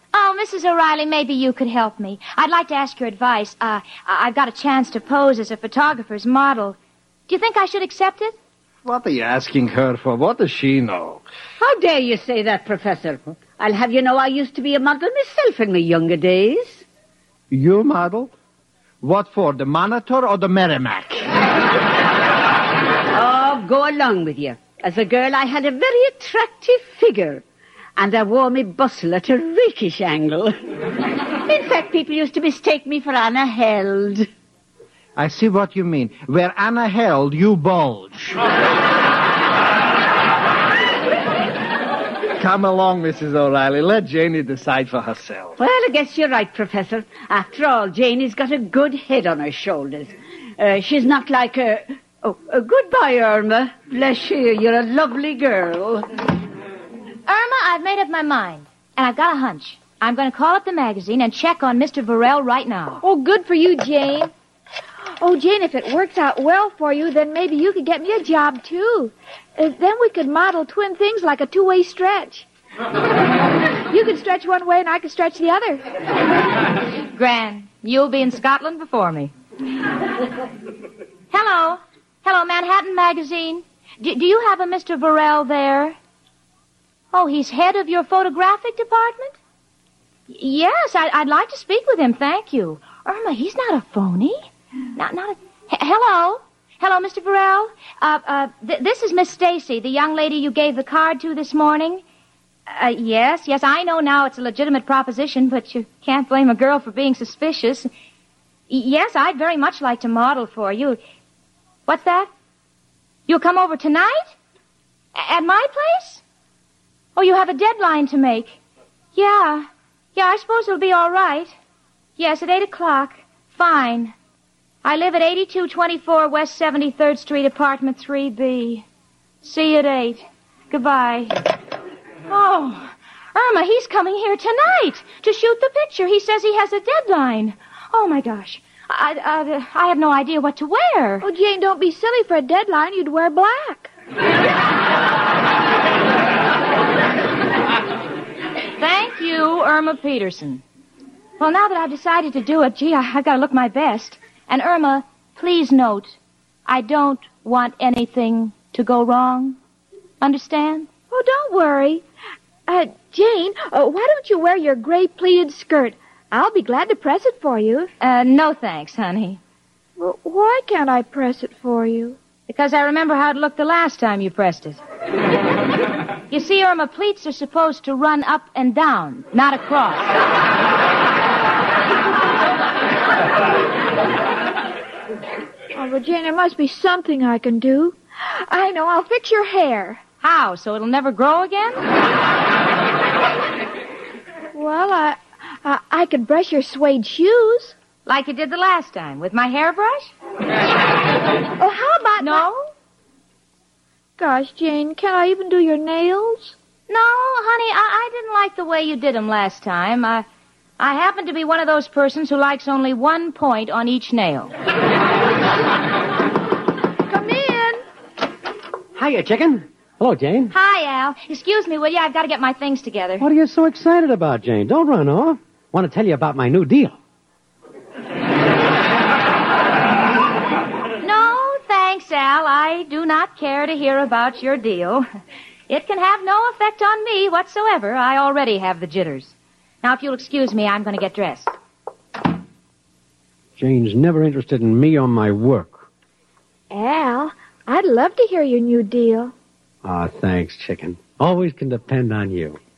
Oh, Mrs. O'Reilly, maybe you could help me. I'd like to ask your advice. Uh, I- I've got a chance to pose as a photographer's model. Do you think I should accept it? What are you asking her for? What does she know? How dare you say that, Professor? I'll have you know I used to be a model myself in my younger days. You model? What for? The Monitor or the Merrimack? Oh, go along with you. As a girl, I had a very attractive figure, and I wore my bustle at a rakish angle. in fact, people used to mistake me for Anna Held. I see what you mean. Where Anna held, you bulge. Come along, Mrs. O'Reilly. Let Janie decide for herself. Well, I guess you're right, Professor. After all, Janie's got a good head on her shoulders. Uh, she's not like a. Oh, uh, goodbye, Irma. Bless you. You're a lovely girl. Irma, I've made up my mind, and I've got a hunch. I'm going to call up the magazine and check on Mr. Varell right now. Oh, good for you, Jane. Oh, Jane, if it works out well for you, then maybe you could get me a job, too. Uh, then we could model twin things like a two-way stretch. you could stretch one way and I could stretch the other. Gran, you'll be in Scotland before me. Hello. Hello, Manhattan Magazine. Do, do you have a Mr. Burrell there? Oh, he's head of your photographic department? Y- Yes, I, I'd like to speak with him, thank you. Irma, he's not a phony. Not, not a... H- hello? Hello, Mr. Burrell? Uh, uh, th- this is Miss Stacy, the young lady you gave the card to this morning. Uh, yes, yes, I know now it's a legitimate proposition, but you can't blame a girl for being suspicious. Y- yes, I'd very much like to model for you. What's that? You'll come over tonight? A- At my place? Oh, you have a deadline to make. Yeah. Yeah, I suppose it'll be all right. Yes, at 8 o'clock. Fine. I live at 8224 West 73rd Street, apartment 3B. See you at 8. Goodbye. Oh, Irma, he's coming here tonight to shoot the picture. He says he has a deadline. Oh, my gosh. I, I, I have no idea what to wear. Oh, Jane, don't be silly. For a deadline, you'd wear black. Thank you, Irma Peterson. Well, now that I've decided to do it, gee, I, I've got to look my best. And Irma, please note, I don't want anything to go wrong. Understand? Oh, don't worry. Uh, Jane, uh, why don't you wear your gray pleated skirt? I'll be glad to press it for you. Uh, no thanks, honey. Well, why can't I press it for you? Because I remember how it looked the last time you pressed it. you see, Irma, pleats are supposed to run up and down, not across. Oh, well, Jane, there must be something I can do. I know, I'll fix your hair. How? So it'll never grow again? Well, I, I, I could brush your suede shoes. Like you did the last time, with my hairbrush? Oh, how about no? Gosh, Jane, can I even do your nails? No, honey, I, I didn't like the way you did 'em last time. I, I happen to be one of those persons who likes only one point on each nail. Come in. Hiya, chicken. Hello, Jane. Hi, Al. Excuse me, will you? I've got to get my things together. What are you so excited about, Jane? Don't run off. Want to tell you about my new deal. No, thanks, Al. I do not care to hear about your deal. It can have no effect on me whatsoever. I already have the jitters. Now, if you'll excuse me, I'm going to get dressed. Jane's never interested in me or my work. Al, I'd love to hear your new deal. Ah, thanks, chicken. Always can depend on you.